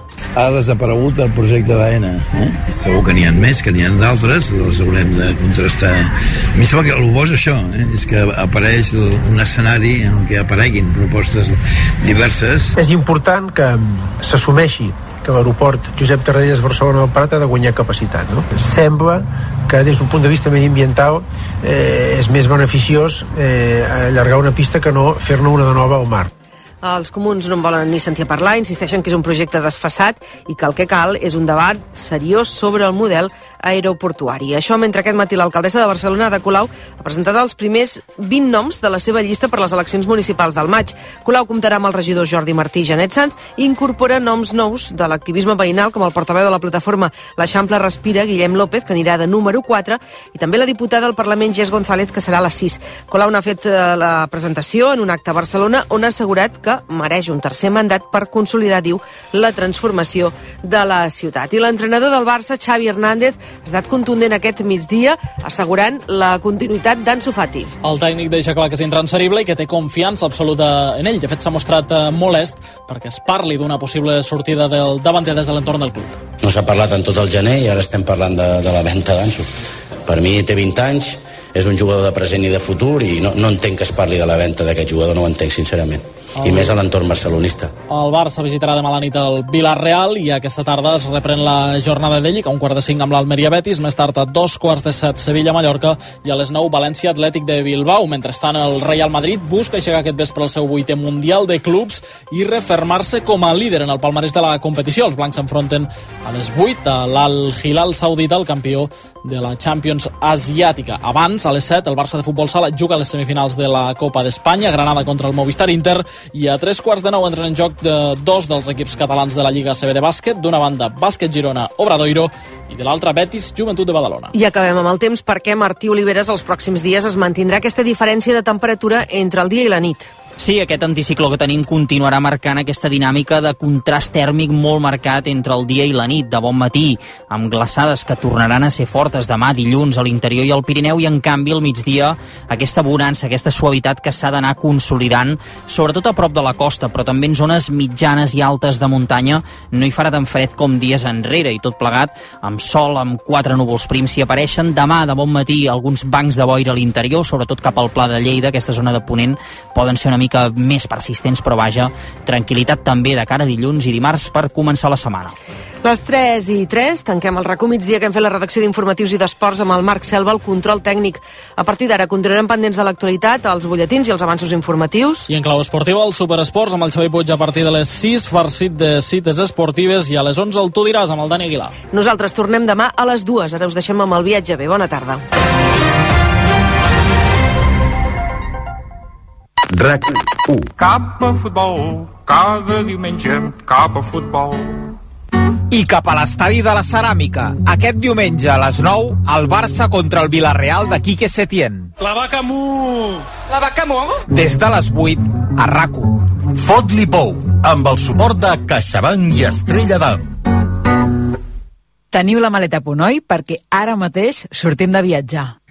ha desaparegut el projecte d'AENA. Eh? Segur que n'hi ha més, que n'hi ha d'altres, els haurem de contrastar. A mi sembla que el bo és això, eh? és que apareix un escenari en el que apareguin propostes diverses. És important que s'assumeixi que l'aeroport Josep Tarradellas Barcelona del Prat ha de guanyar capacitat. No? Sembla que des d'un punt de vista mediambiental eh, és més beneficiós eh, allargar una pista que no fer-ne una de nova al mar. Els comuns no en volen ni sentir parlar, insisteixen que és un projecte desfassat i que el que cal és un debat seriós sobre el model aeroportuari. Això mentre aquest matí l'alcaldessa de Barcelona, de Colau, ha presentat els primers 20 noms de la seva llista per les eleccions municipals del maig. Colau comptarà amb el regidor Jordi Martí i Janet i incorpora noms nous de l'activisme veïnal com el portaveu de la plataforma L'Eixample Respira, Guillem López, que anirà de número 4, i també la diputada del Parlament, Gés González, que serà la 6. Colau n'ha fet eh, la presentació en un acte a Barcelona on ha assegurat que mereix un tercer mandat per consolidar, diu, la transformació de la ciutat. I l'entrenador del Barça, Xavi Hernández, ha estat contundent aquest migdia, assegurant la continuïtat d'Ansu Fati. El tècnic deixa clar que és intransferible i que té confiança absoluta en ell. De fet, s'ha mostrat eh, molest perquè es parli d'una possible sortida del davanter des de l'entorn del club. No s'ha parlat en tot el gener i ara estem parlant de, de la venda d'Ansu. Per mi té 20 anys, és un jugador de present i de futur i no, no entenc que es parli de la venda d'aquest jugador, no ho entenc sincerament i més a l'entorn barcelonista. El Barça visitarà demà a la nit el Villarreal i aquesta tarda es reprèn la jornada d'ell a un quart de cinc amb l'Almeria Betis, més tard a dos quarts de set Sevilla-Mallorca i a les nou València Atlètic de Bilbao. Mentrestant el Real Madrid busca aixecar aquest vespre el seu vuitè Mundial de Clubs i refermar-se com a líder en el palmarès de la competició. Els blancs s'enfronten a les 8 a l'Al-Hilal Saudita, el campió de la Champions Asiàtica. Abans, a les 7, el Barça de futbol sala juga a les semifinals de la Copa d'Espanya, Granada contra el Movistar Inter i a tres quarts de nou entren en joc de dos dels equips catalans de la Lliga CB de bàsquet, d'una banda Bàsquet Girona Obradoiro i de l'altra Betis Joventut de Badalona. I acabem amb el temps perquè Martí Oliveres els pròxims dies es mantindrà aquesta diferència de temperatura entre el dia i la nit. Sí, aquest anticicló que tenim continuarà marcant aquesta dinàmica de contrast tèrmic molt marcat entre el dia i la nit, de bon matí, amb glaçades que tornaran a ser fortes demà dilluns a l'interior i al Pirineu i en canvi al migdia aquesta bonança, aquesta suavitat que s'ha d'anar consolidant, sobretot a prop de la costa, però també en zones mitjanes i altes de muntanya no hi farà tan fred com dies enrere i tot plegat amb sol, amb quatre núvols prims. Si apareixen demà de bon matí alguns bancs de boira a l'interior, sobretot cap al Pla de Lleida, aquesta zona de Ponent, poden ser una mica mica més persistents, però vaja, tranquil·litat també de cara a dilluns i dimarts per començar la setmana. Les 3 i 3, tanquem el racó migdia que hem fet la redacció d'informatius i d'esports amb el Marc Selva, el control tècnic. A partir d'ara continuarem pendents de l'actualitat, els butlletins i els avanços informatius. I en clau esportiva, el Superesports amb el Xavi Puig a partir de les 6, farcit de cites esportives i a les 11 el Tu diràs amb el Dani Aguilar. Nosaltres tornem demà a les 2. Ara us deixem amb el viatge bé. Bona tarda. RAC 1 Cap a futbol, cada diumenge cap a futbol. I cap a l'estadi de la Ceràmica. Aquest diumenge a les 9, el Barça contra el Villarreal de Quique Setién. La vaca mu! La vaca mu? Des de les 8, a rac Fot-li pou, amb el suport de CaixaBank i Estrella d'Am. Teniu la maleta a punt, oi? Perquè ara mateix sortim de viatjar.